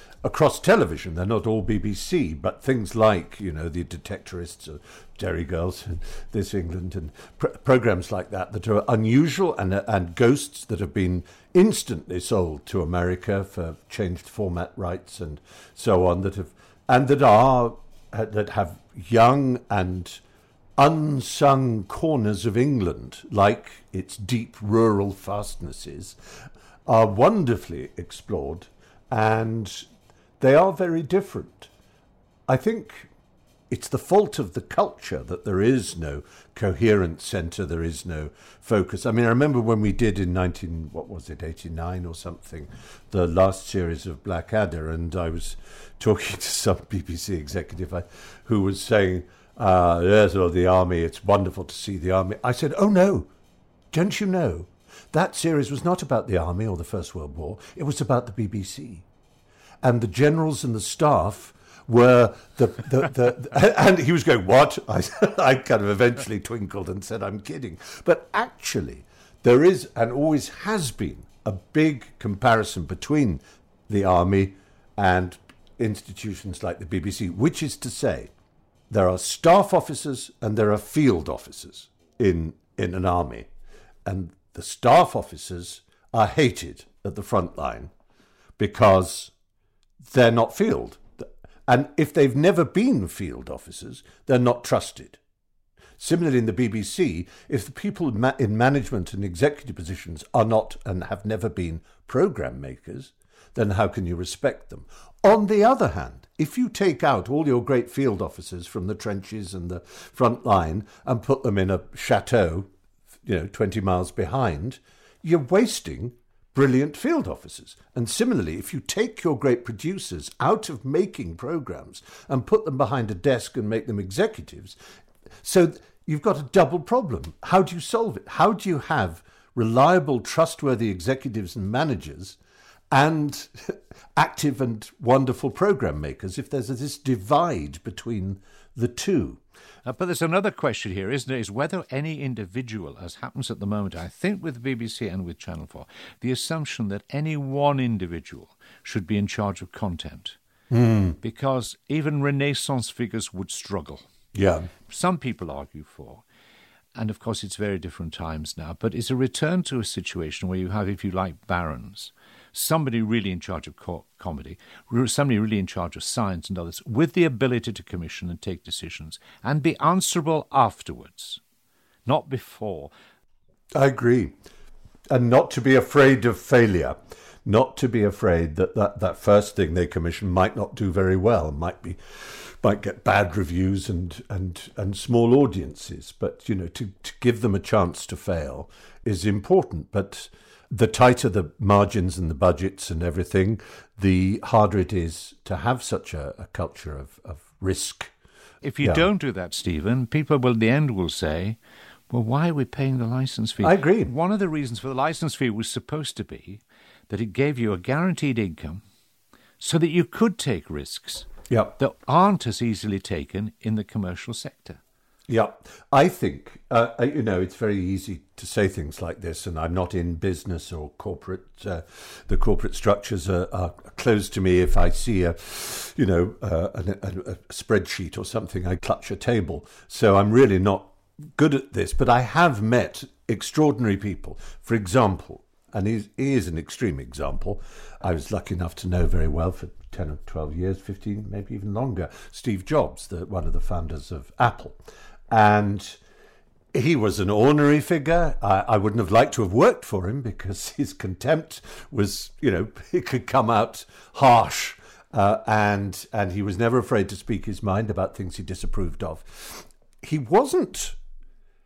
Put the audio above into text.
across television. They're not all BBC, but things like you know the Detectorists, or Derry Girls, and This England, and pr- programs like that that are unusual and and ghosts that have been instantly sold to America for changed format rights and so on that have and that are uh, that have young and unsung corners of England, like its deep rural fastnesses, are wonderfully explored and they are very different. I think it's the fault of the culture that there is no coherent centre, there is no focus. I mean, I remember when we did in 19, what was it, 89 or something, the last series of Blackadder, and I was talking to some BBC executive uh, who was saying, uh, yes, well, the army, it's wonderful to see the army. I said, oh no, don't you know? That series was not about the army or the First World War, it was about the BBC and the generals and the staff were the, the, the and he was going, What? I, I kind of eventually twinkled and said, I'm kidding. But actually, there is and always has been a big comparison between the army and institutions like the BBC, which is to say, there are staff officers and there are field officers in, in an army. And the staff officers are hated at the front line because they're not field. And if they've never been field officers, they're not trusted. Similarly, in the BBC, if the people in management and executive positions are not and have never been programme makers, then how can you respect them? On the other hand, if you take out all your great field officers from the trenches and the front line and put them in a chateau, you know, 20 miles behind, you're wasting brilliant field officers. And similarly, if you take your great producers out of making programs and put them behind a desk and make them executives, so you've got a double problem. How do you solve it? How do you have reliable, trustworthy executives and managers and active and wonderful program makers if there's this divide between the two? Uh, but there's another question here, isn't it? Is whether any individual, as happens at the moment, I think with the BBC and with Channel 4, the assumption that any one individual should be in charge of content. Mm. Because even Renaissance figures would struggle. Yeah. Some people argue for. And of course, it's very different times now, but it's a return to a situation where you have, if you like, barons somebody really in charge of co- comedy, somebody really in charge of science and others, with the ability to commission and take decisions and be answerable afterwards, not before. I agree. And not to be afraid of failure, not to be afraid that that, that first thing they commission might not do very well, might be might get bad reviews and, and, and small audiences. But, you know, to, to give them a chance to fail is important. But the tighter the margins and the budgets and everything, the harder it is to have such a, a culture of, of risk. If you yeah. don't do that, Stephen, people will, in the end, will say, well, why are we paying the license fee? I agree. One of the reasons for the license fee was supposed to be that it gave you a guaranteed income so that you could take risks yep. that aren't as easily taken in the commercial sector. Yeah, I think uh, you know it's very easy to say things like this, and I'm not in business or corporate. Uh, the corporate structures are, are, closed to me. If I see a, you know, uh, a, a, a spreadsheet or something, I clutch a table. So I'm really not good at this, but I have met extraordinary people. For example, and he, he is an extreme example. I was lucky enough to know very well for 10 or 12 years, 15, maybe even longer, Steve Jobs, the, one of the founders of Apple. And he was an ornery figure. I, I, wouldn't have liked to have worked for him because his contempt was, you know, it could come out harsh. Uh, and and he was never afraid to speak his mind about things he disapproved of. He wasn't